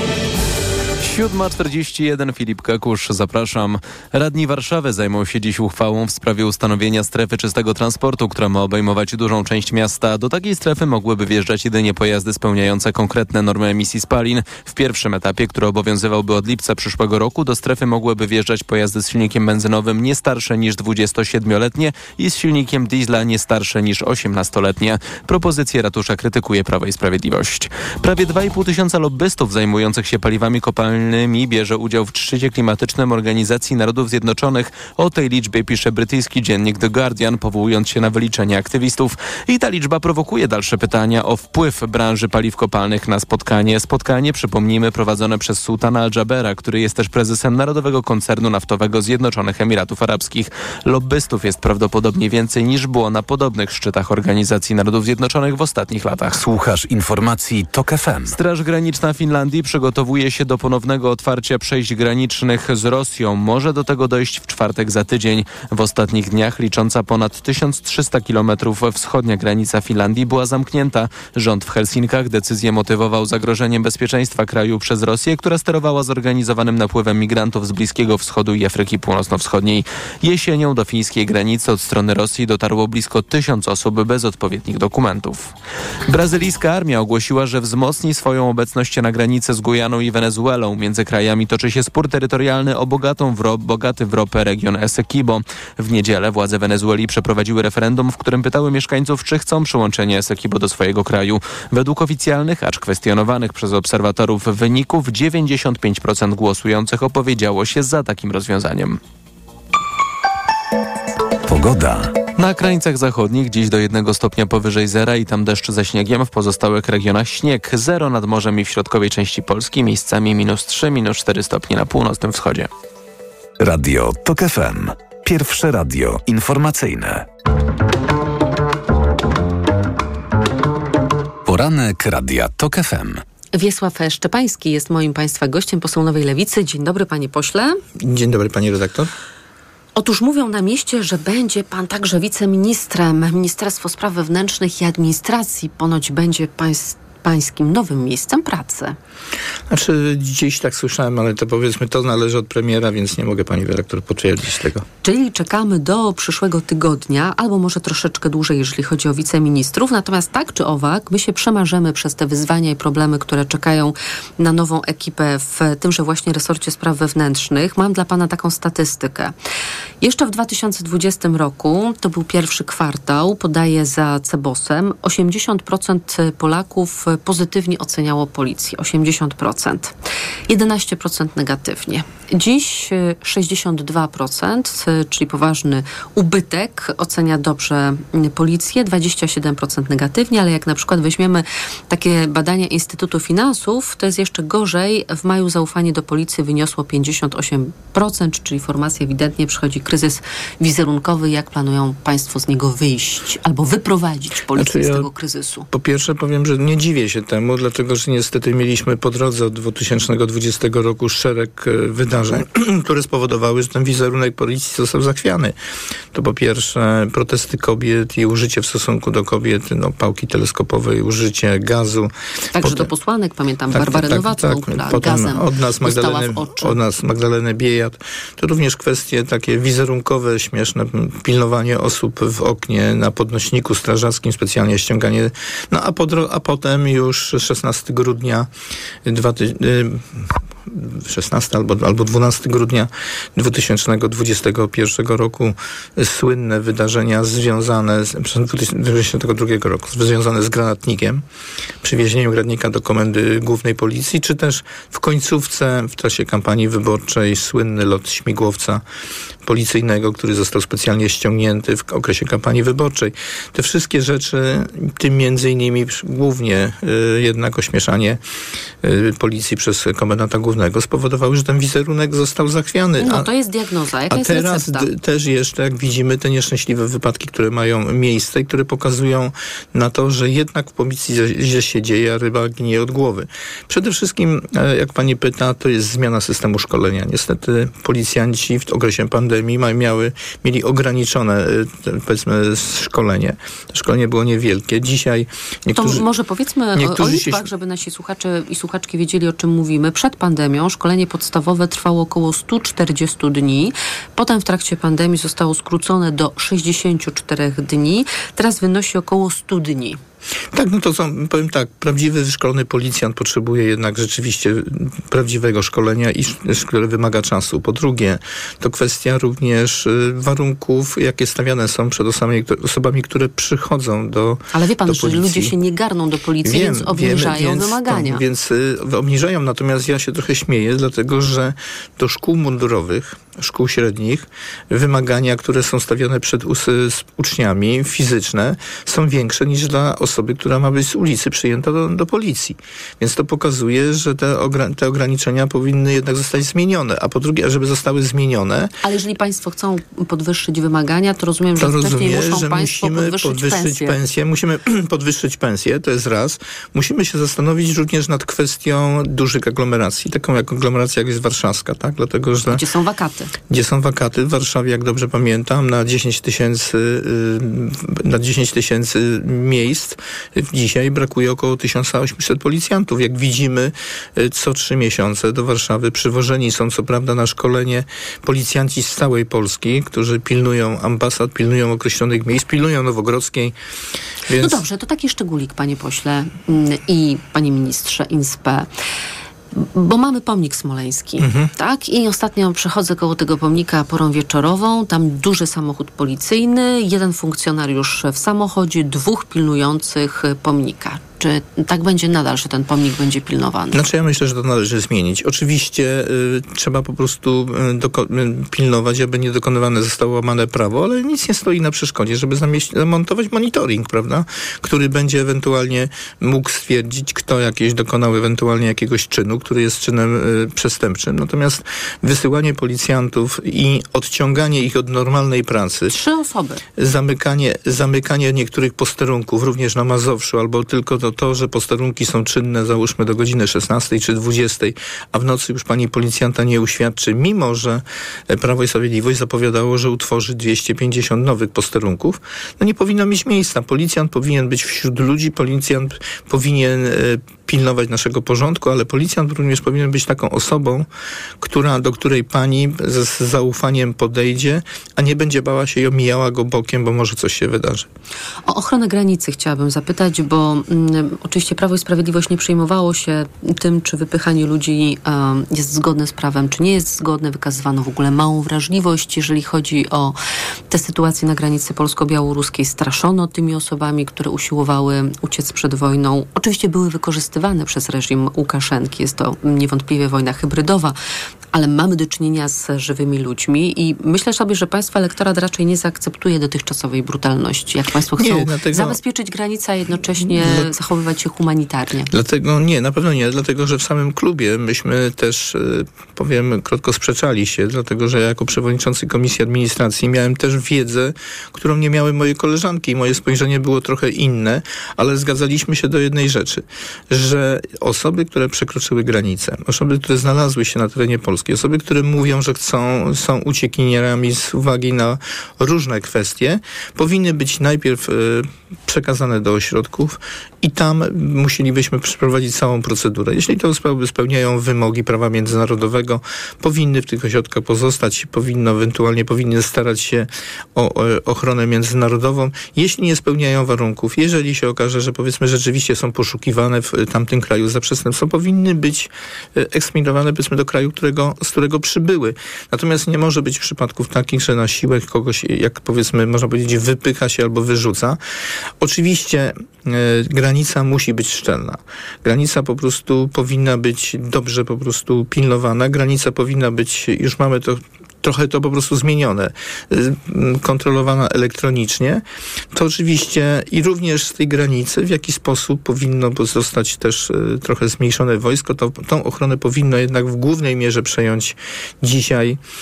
7.41 Filip Kakusz, zapraszam. Radni Warszawy zajmą się dziś uchwałą w sprawie ustanowienia strefy czystego transportu, która ma obejmować dużą część miasta. Do takiej strefy mogłyby wjeżdżać jedynie pojazdy spełniające konkretne normy emisji spalin. W pierwszym etapie, który obowiązywałby od lipca przyszłego roku, do strefy mogłyby wjeżdżać pojazdy z silnikiem benzynowym nie starsze niż 27-letnie i z silnikiem diesla nie starsze niż 18-letnie. Propozycję ratusza krytykuje Prawo i Sprawiedliwość. Prawie 2,5 tysiąca lobbystów zajmujących się paliwami kopalnymi Globalnymi bierze udział w szczycie klimatycznym Organizacji Narodów Zjednoczonych. O tej liczbie pisze brytyjski dziennik The Guardian, powołując się na wyliczenie aktywistów. I ta liczba prowokuje dalsze pytania o wpływ branży paliw kopalnych na spotkanie. Spotkanie, przypomnijmy, prowadzone przez sułtana Al-Jabera, który jest też prezesem Narodowego Koncernu Naftowego Zjednoczonych Emiratów Arabskich. Lobbystów jest prawdopodobnie więcej niż było na podobnych szczytach Organizacji Narodów Zjednoczonych w ostatnich latach. Słuchasz informacji TOK FM. Straż Graniczna Finlandii przygotowuje się do ponownego otwarcia przejść granicznych z Rosją. Może do tego dojść w czwartek za tydzień. W ostatnich dniach licząca ponad 1300 km wschodnia granica Finlandii była zamknięta. Rząd w Helsinkach decyzję motywował zagrożeniem bezpieczeństwa kraju przez Rosję, która sterowała zorganizowanym napływem migrantów z Bliskiego Wschodu i Afryki Północno-Wschodniej. Jesienią do fińskiej granicy od strony Rosji dotarło blisko tysiąc osób bez odpowiednich dokumentów. Brazylijska armia ogłosiła, że wzmocni swoją obecność na granicy z Gujaną i Wenezuelą. Między krajami toczy się spór terytorialny o bogatą w ro, bogaty w ropę region Essequibo. W niedzielę władze Wenezueli przeprowadziły referendum, w którym pytały mieszkańców, czy chcą przyłączenie Essequibo do swojego kraju. Według oficjalnych, acz kwestionowanych przez obserwatorów wyników, 95% głosujących opowiedziało się za takim rozwiązaniem. Pogoda. Na krańcach zachodnich dziś do jednego stopnia powyżej zera i tam deszcz ze śniegiem, w pozostałych regionach śnieg. Zero nad morzem i w środkowej części Polski, miejscami minus 3, minus 4 stopnie na północnym wschodzie. Radio TOK FM. Pierwsze radio informacyjne. Poranek Radia TOK FM. Wiesław Szczepański jest moim Państwa gościem, poseł Nowej Lewicy. Dzień dobry, panie pośle. Dzień dobry, pani redaktor. Otóż mówią na mieście, że będzie pan także wiceministrem. Ministerstwo Spraw Wewnętrznych i Administracji ponoć będzie państw, pańskim nowym miejscem pracy. Znaczy, dziś tak słyszałem, ale to powiedzmy, to należy od premiera, więc nie mogę pani redaktor potwierdzić tego. Czyli czekamy do przyszłego tygodnia, albo może troszeczkę dłużej, jeżeli chodzi o wiceministrów. Natomiast tak czy owak, my się przemarzemy przez te wyzwania i problemy, które czekają na nową ekipę w tymże właśnie resorcie spraw wewnętrznych. Mam dla pana taką statystykę. Jeszcze w 2020 roku, to był pierwszy kwartał, podaje za Cebosem, 80% Polaków pozytywnie oceniało policję. 80%. 11% negatywnie. Dziś 62%, czyli poważny ubytek, ocenia dobrze policję, 27% negatywnie, ale jak na przykład weźmiemy takie badania Instytutu Finansów, to jest jeszcze gorzej. W maju zaufanie do policji wyniosło 58%, czyli formacja ewidentnie przychodzi kryzys wizerunkowy. Jak planują Państwo z niego wyjść albo wyprowadzić policję Znaczy ja z tego kryzysu? Po pierwsze powiem, że nie dziwię się temu, dlatego że niestety mieliśmy po drodze od 2020 roku szereg e, wydarzeń, które spowodowały, że ten wizerunek policji został zachwiany. To po pierwsze protesty kobiet i użycie w stosunku do kobiet no, pałki teleskopowej, użycie gazu. Także do posłanek, pamiętam, Barbarę Nowacką, która Potem gazem od nas, Magdalenę, od nas Magdalenę Biejat. To również kwestie takie wizerunkowe, śmieszne, pilnowanie osób w oknie na podnośniku strażackim, specjalnie ściąganie. No a, po, a potem już 16 grudnia dwa ty- y, 16 albo, albo 12 grudnia 2021 roku słynne wydarzenia związane z, przepraszam, 2022 roku, związane z granatnikiem, przywiezieniem granatnika do komendy głównej policji, czy też w końcówce w czasie kampanii wyborczej słynny lot śmigłowca policyjnego, który został specjalnie ściągnięty w okresie kampanii wyborczej. Te wszystkie rzeczy, tym między innymi głównie y, jednak ośmieszanie y, policji przez komendanta głównego spowodowały, że ten wizerunek został zachwiany. No a, to jest diagnoza. Jaka a teraz d- też jeszcze, jak widzimy, te nieszczęśliwe wypadki, które mają miejsce i które pokazują na to, że jednak w policji źle się dzieje, a ryba ginie od głowy. Przede wszystkim, e, jak pani pyta, to jest zmiana systemu szkolenia. Niestety policjanci w okresie pandemii miały, mieli ograniczone, e, powiedzmy, szkolenie. Szkolenie było niewielkie. Dzisiaj niektórzy... To może powiedzmy o, o niektórzy się- liczbach, żeby nasi słuchacze i słuchaczki wiedzieli, o czym mówimy. Przed pandemią szkolenie podstawowe trwało około 140 dni. Potem w trakcie pandemii zostało skrócone do 64 dni. Teraz wynosi około 100 dni. Tak, no to są, powiem tak, prawdziwy wyszkolony policjant potrzebuje jednak rzeczywiście prawdziwego szkolenia, i, które wymaga czasu. Po drugie, to kwestia również y, warunków, jakie stawiane są przed osobami, osobami które przychodzą do Ale wie pan, że ludzie się nie garną do policji, Wiem, więc obniżają wiemy, więc, wymagania. To, więc y, obniżają, natomiast ja się trochę śmieję, dlatego że do szkół mundurowych, szkół średnich, wymagania, które są stawiane przed uczniami, fizyczne, są większe niż dla osoby, która ma być z ulicy przyjęta do, do policji. Więc to pokazuje, że te, te ograniczenia powinny jednak zostać zmienione. A po drugie, żeby zostały zmienione, Ale jeżeli państwo chcą podwyższyć wymagania, to rozumiem, że to muszą że państwo musimy podwyższyć, podwyższyć pensję. pensję. Musimy podwyższyć pensję, to jest raz. Musimy się zastanowić również nad kwestią dużych aglomeracji, taką jak aglomeracja jak jest warszawska, tak? Dlatego, że Gdzie są wakaty. Gdzie są wakaty w Warszawie, jak dobrze pamiętam, na 10 tysięcy y, na 10 tysięcy miejsc dzisiaj brakuje około 1800 policjantów. Jak widzimy, y, co trzy miesiące do Warszawy przywożeni są co prawda na szkolenie policjanci z całej Polski, którzy pilnują ambasad, pilnują określonych miejsc, pilnują Nowogrodzkiej. Więc... No dobrze, to taki szczególik, panie pośle mm, i panie ministrze INSPE. Bo mamy pomnik smoleński, Mhm. tak? I ostatnio przechodzę koło tego pomnika porą wieczorową. Tam duży samochód policyjny, jeden funkcjonariusz w samochodzie, dwóch pilnujących pomnika. Czy tak będzie nadal, że ten pomnik będzie pilnowany? Znaczy ja myślę, że to należy zmienić. Oczywiście y, trzeba po prostu y, y, pilnować, aby nie dokonywane zostało łamane prawo, ale nic nie stoi na przeszkodzie, żeby zamontować monitoring, prawda? Który będzie ewentualnie mógł stwierdzić, kto jakieś dokonał ewentualnie jakiegoś czynu, który jest czynem y, przestępczym. Natomiast wysyłanie policjantów i odciąganie ich od normalnej pracy, Trzy osoby. zamykanie, zamykanie niektórych posterunków, również na Mazowszu, albo tylko to, że posterunki są czynne, załóżmy do godziny 16 czy 20, a w nocy już pani policjanta nie uświadczy, mimo że e, Prawo i Sprawiedliwość zapowiadało, że utworzy 250 nowych posterunków, no nie powinno mieć miejsca. Policjant powinien być wśród ludzi, policjant powinien e, pilnować naszego porządku, ale policjant również powinien być taką osobą, która, do której pani z, zaufaniem podejdzie, a nie będzie bała się i omijała go bokiem, bo może coś się wydarzy. O ochronę granicy chciałabym zapytać, bo mm, oczywiście Prawo i Sprawiedliwość nie przejmowało się tym, czy wypychanie ludzi jest zgodne z prawem, czy nie jest zgodne. Wykazywano w ogóle małą wrażliwość, jeżeli chodzi o te sytuacje na granicy polsko-białoruskiej. Straszono tymi osobami, które usiłowały uciec przed wojną. Oczywiście były wykorzystywane przez reżim Łukaszenki. Jest to niewątpliwie wojna hybrydowa, ale mamy do czynienia z żywymi ludźmi i myślę sobie, że państwa elektorat raczej nie zaakceptuje dotychczasowej brutalności. Jak państwo chcą Nie, dlatego- zabezpieczyć granicę, a jednocześnie Dla- zachowywać się humanitarnie. Dlatego nie, na pewno nie, dlatego że w samym klubie myśmy też, y, powiem, krótko sprzeczali się, dlatego że ja jako przewodniczący Komisji Administracji miałem też wiedzę, którą nie miały moje koleżanki i moje spojrzenie było trochę inne, ale zgadzaliśmy się do jednej rzeczy, że osoby, które przekroczyły granicę, osoby, które znalazły się na terenie Polski, osoby, które mówią, że chcą, są uciekinierami z uwagi na różne kwestie, powinny być najpierw y, przekazane do ośrodków i tam musielibyśmy przeprowadzić całą procedurę. Jeśli te osoby spełniają wymogi prawa międzynarodowego, powinny w tych ośrodkach pozostać, powinno ewentualnie powinny starać się o, o ochronę międzynarodową. Jeśli nie spełniają warunków, jeżeli się okaże, że powiedzmy rzeczywiście są poszukiwane w tamtym kraju za przestępstwo, powinny być e, eksplodowane powiedzmy do kraju, którego, z którego przybyły. Natomiast nie może być przypadków takich, że na siłę kogoś, jak powiedzmy, można powiedzieć, wypycha się albo wyrzuca. Oczywiście e, granica musi być szczelna. Granica po prostu powinna być dobrze po prostu pilnowana. Granica powinna być, już mamy to trochę to po prostu zmienione, y, kontrolowana elektronicznie, to oczywiście i również z tej granicy w jaki sposób powinno zostać też y, trochę zmniejszone wojsko, to tą ochronę powinno jednak w głównej mierze przejąć dzisiaj